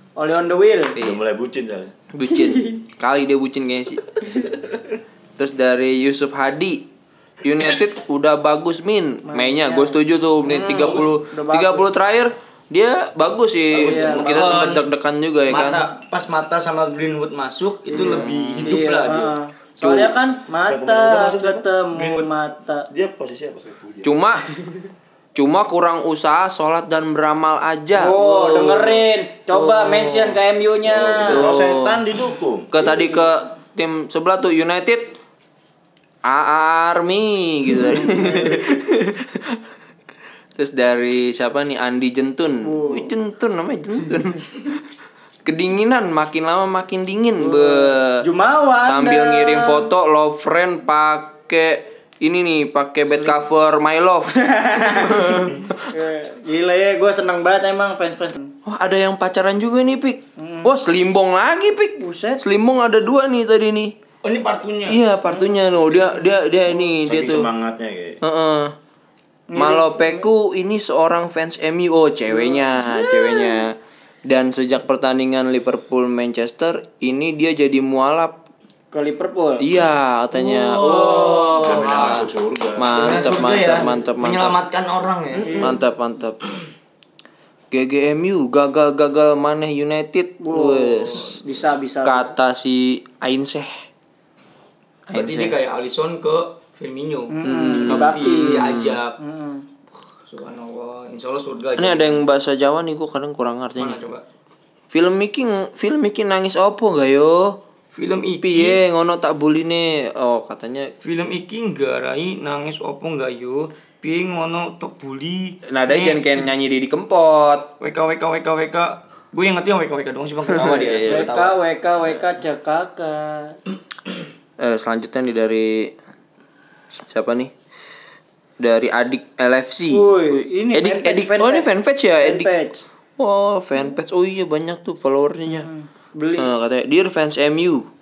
Oleh on the wheel Iya. Udah mulai bucin soalnya. Bucin. Kali dia bucin kayaknya sih. Terus dari Yusuf Hadi. United udah bagus Min. Mainnya gue setuju tuh menit 30 bagus. 30 terakhir Dia bagus sih. Kita sempat deg-degan juga ya kan. mata pas mata sama Greenwood masuk itu lebih hidup Iya Iya, lah dia. ah. Soalnya kan mata ketemu mata. Dia posisi apa? Cuma cuma kurang usaha sholat dan beramal aja. Oh, dengerin. Coba mention ke MU-nya. gitu. Kalau setan didukung. Ke tadi ke tim sebelah tuh United Army gitu. Terus dari siapa nih Andi Jentun. Oh. Wih, Jentun namanya Jentun. Kedinginan makin lama makin dingin. Be. Oh, Jumawa. sambil Anda. ngirim foto love friend pakai ini nih pakai bed cover my love Eh, Gila ya, gue seneng banget emang fans-fans. wah ada yang pacaran juga nih pik wah selimbong lagi pik Hmm. Buset. selimbong ada dua nih tadi nih Oh, ini partunya. iya partunya loh dia dia dia nih dia Saking tuh semangatnya kayak. Heeh. Malopeku ini seorang fans MU oh ceweknya, Hmm. ceweknya. Dan sejak pertandingan Liverpool Manchester ini dia jadi mualaf. Ke Liverpool. Iya katanya. oh Jaminan masuk surga. Mantap, Surga ya, mantap, mantap, mantap, Menyelamatkan orang ya. Iya. mantap, mantap. GGMU gagal gagal maneh United. Wes. Bisa, bisa. Kata si Ainseh. Berarti Iya, dia kayak Alisson ke Firmino. Mm-hmm. Hmm. Baptis Baptis. diajak. Hmm. Subhanallah. Insya Allah surga. Ini ada yang bahasa Jawa nih gua kadang kurang ngerti. mana nih. coba? Film iki film iki nangis opo gak yo? Film iki. Iya. Piye ngono tak buline. Oh, katanya Film iki nggarai nangis opo nggak yo? Piye ngono tok bully. nada Nek, jangan Iya. kayak nyanyi di kempot. WK WK WK WK. Gue yang ngerti yang WK WK doang sih bang ketawa dia. Iya, Dia WK, ketawa. WK, WK, JKK. Eh, selanjutnya nih dari siapa nih? Dari Adik LFC. Woi, ini Edik Edik. fanpage, fanpage. Oh, ini fanpage ya, Edik. Fanpage. Oh, fanpage. Oh iya banyak tuh followernya. Beli. Eh, katanya, "Dear fans MU